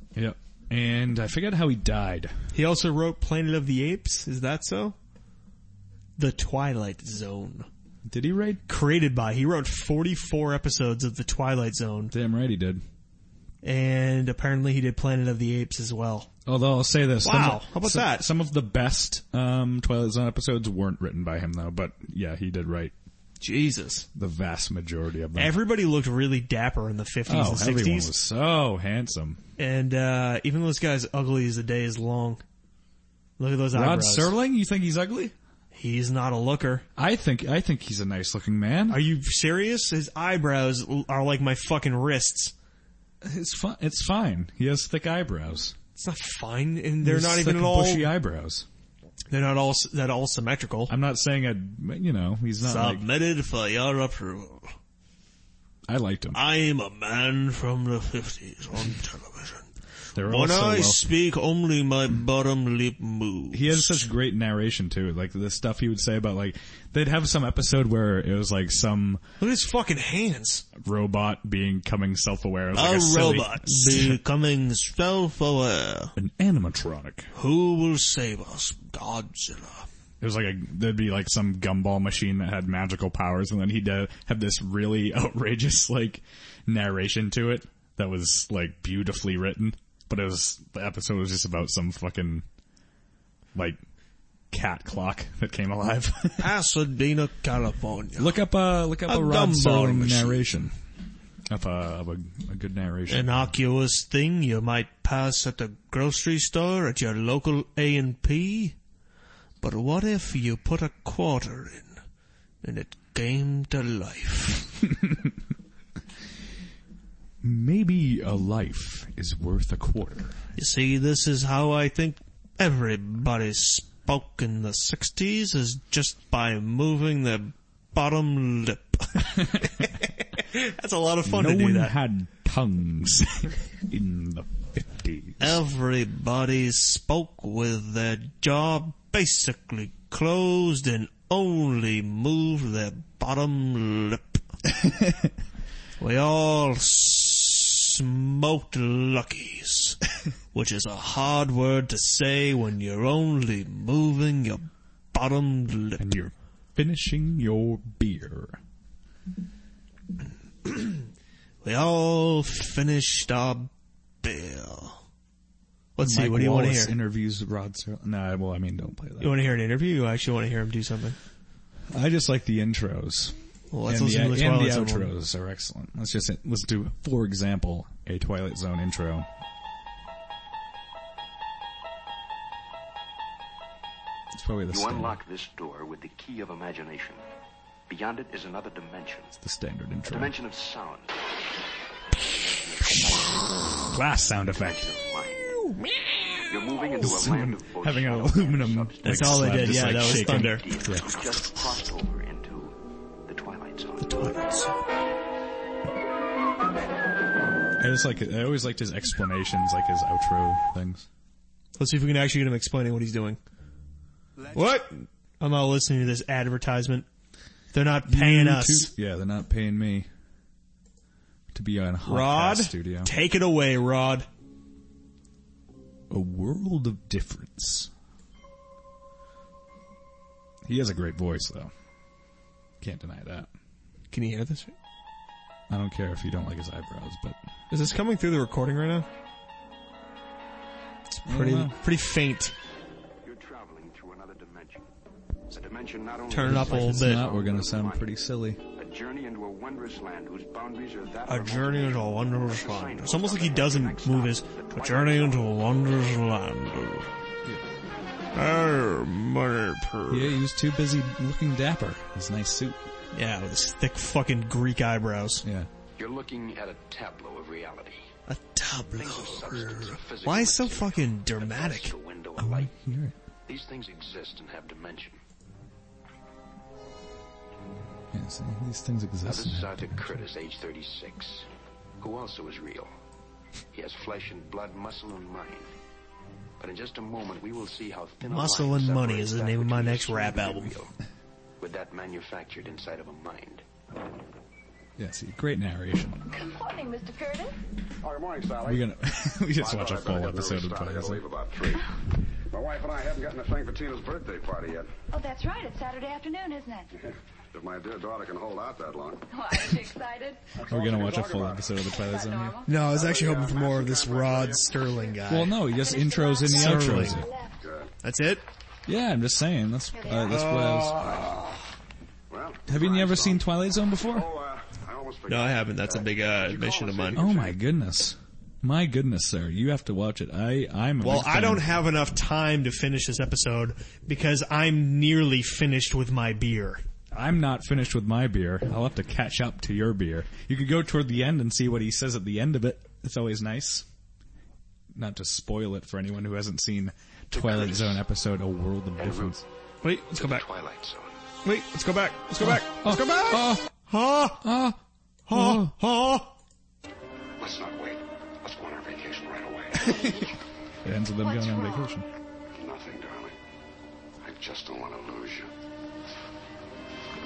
Yep. And I forget how he died. He also wrote Planet of the Apes. Is that so? The Twilight Zone. Did he write? Created by, he wrote 44 episodes of The Twilight Zone, Damn right he did. and apparently he did Planet of the Apes as well. Although I'll say this. Wow, some, how about some- that? Some of the best um, Twilight Zone episodes weren't written by him though, but yeah, he did write Jesus. the vast majority of them. Everybody looked really dapper in the 50s oh, and everyone 60s. was so handsome. And, uh, even though this guy's ugly as the day is long. Look at those Rod eyebrows. Serling, you think he's ugly? He's not a looker. I think I think he's a nice looking man. Are you serious? His eyebrows l- are like my fucking wrists. It's fine. It's fine. He has thick eyebrows. It's not fine, and they're He's not thick, even at all. bushy eyebrows. They're not all s- that all symmetrical. I'm not saying I, you know, he's not like Submitted for your approval. I liked them. I am a man from the 50s on television. They were all so well. speak, only my bottom lip moves. He has such great narration too. Like the stuff he would say about like they'd have some episode where it was like some Look at his fucking hands. robot being coming self-aware. It was, a, like a silly- robot becoming self-aware. an animatronic. Who will save us, Godzilla? It was like a, there'd be like some gumball machine that had magical powers and then he'd uh, have this really outrageous like narration to it that was like beautifully written. But it was, the episode was just about some fucking like cat clock that came alive. Pasadena, California. look up a, look up A a, Rod gumball Serling machine. narration. Up a, of a, a good narration. Innocuous thing you might pass at the grocery store at your local A&P. But what if you put a quarter in and it came to life? Maybe a life is worth a quarter. You see, this is how I think everybody spoke in the 60s is just by moving their bottom lip. That's a lot of fun no to do one that. had tongues in the 50s. Everybody spoke with their jaw basically closed and only moved their bottom lip. we all smoked luckies, which is a hard word to say when you're only moving your bottom lip. and you're finishing your beer. We all finished our beer. Let's see, Mike what do you want to Wallace hear? interviews Rod Serling. No, well, I mean, don't play you that. want to hear an interview? You actually want to hear him do something? I just like the intros. Well, let's and the, listen to the and the Twilight Zone one. outros are excellent. Let's just, let's do, for example, a Twilight Zone intro. It's probably the You standard, unlock this door with the key of imagination. Beyond it is another dimension. the standard A intro. dimension of sound. Glass sound effect. Dimension of mind. You're moving into a land of both Having an shadow and aluminum. substance. That's like, all they slab did, just, yeah, like, that was shaking. thunder. You just crossed over into the Twilight Zone. I just like I always liked his explanations, like his outro things. Let's see if we can actually get him explaining what he's doing. What? I'm not listening to this advertisement. They're not paying us. Yeah, they're not paying me to be on Hot Rod, Cast Studio. take it away, Rod. a world of difference. He has a great voice, though. Can't deny that. Can you hear this? I don't care if you don't like his eyebrows, but Is this coming through the recording right now? It's don't pretty, know. pretty faint. You're traveling through another dimension. A dimension not only Turn it up a little reflects bit. not. We're gonna sound pretty silly. A journey into a wondrous land whose boundaries are that A of journey into a wondrous land. It's almost like he doesn't move his. A journey into a wondrous land. Arr, money per- Yeah, he was too busy looking dapper. His nice suit. Yeah, with his thick fucking Greek eyebrows. Yeah. You're looking at a tableau of reality. A tableau. Things of substance, of physical Why so material, fucking a dramatic? crystal window I Oh. of light. want to hear it. These things exist and have dimension. Yeah, see, these things Now, exist. this in is our Arthur dimension. Curtis, age 36, who also is real. He has flesh and blood, muscle and mind. But in just a moment, we will see how thin a Muscle line and separates Money is the that name of which my we next assume rap to be album. real With that manufactured inside of a mind. Yeah, see, great narration. Good morning, Mr. Curtis. Hi, good morning, Sally. We're gonna we just Well, watch I a thought I'd full better get episode really of started. Twilight I'll Zone. leave about three. My wife and I haven't gotten to Frank Bettina's birthday party yet. Oh, that's right. It's Saturday afternoon, isn't it? If my dear daughter can hold out that long. Why, are you excited? We're gonna We're watch a talking full about it. episode of the Twilight Is that Zone. here. normal? No, I was actually hoping for yeah, more of this I'm actually Rod trying to- Sterling guy. Well, no, he just intros in the Certainly. outros. Good. That's it? Yeah, I'm just saying. That's uh, that's what I was. Well, Have you Brian ever Song. seen Twilight Zone before? Uh, Oh, uh, I almost forgot. No, I haven't. That's a big uh, admission of mine. Oh my goodness, my goodness, sir, you have to watch it. I I'm. A Well, big I fan. don't have enough time to finish this episode because I'm nearly finished with my beer. I'm not finished with my beer. I'll have to catch up to your beer. You could go toward the end and see what he says at the end of it. It's always nice. Not to spoil it for anyone who hasn't seen Twilight Zone episode A World of Difference. Wait, let's go back. Twilight Zone. Oh, Wait, let's go back. Let's go back. Let's go back. Huh? Ah. ha, ha. Let's not wait. Let's go on our vacation right away. It ends with them What's going on wrong? vacation. Nothing, darling. I just don't want to lose you.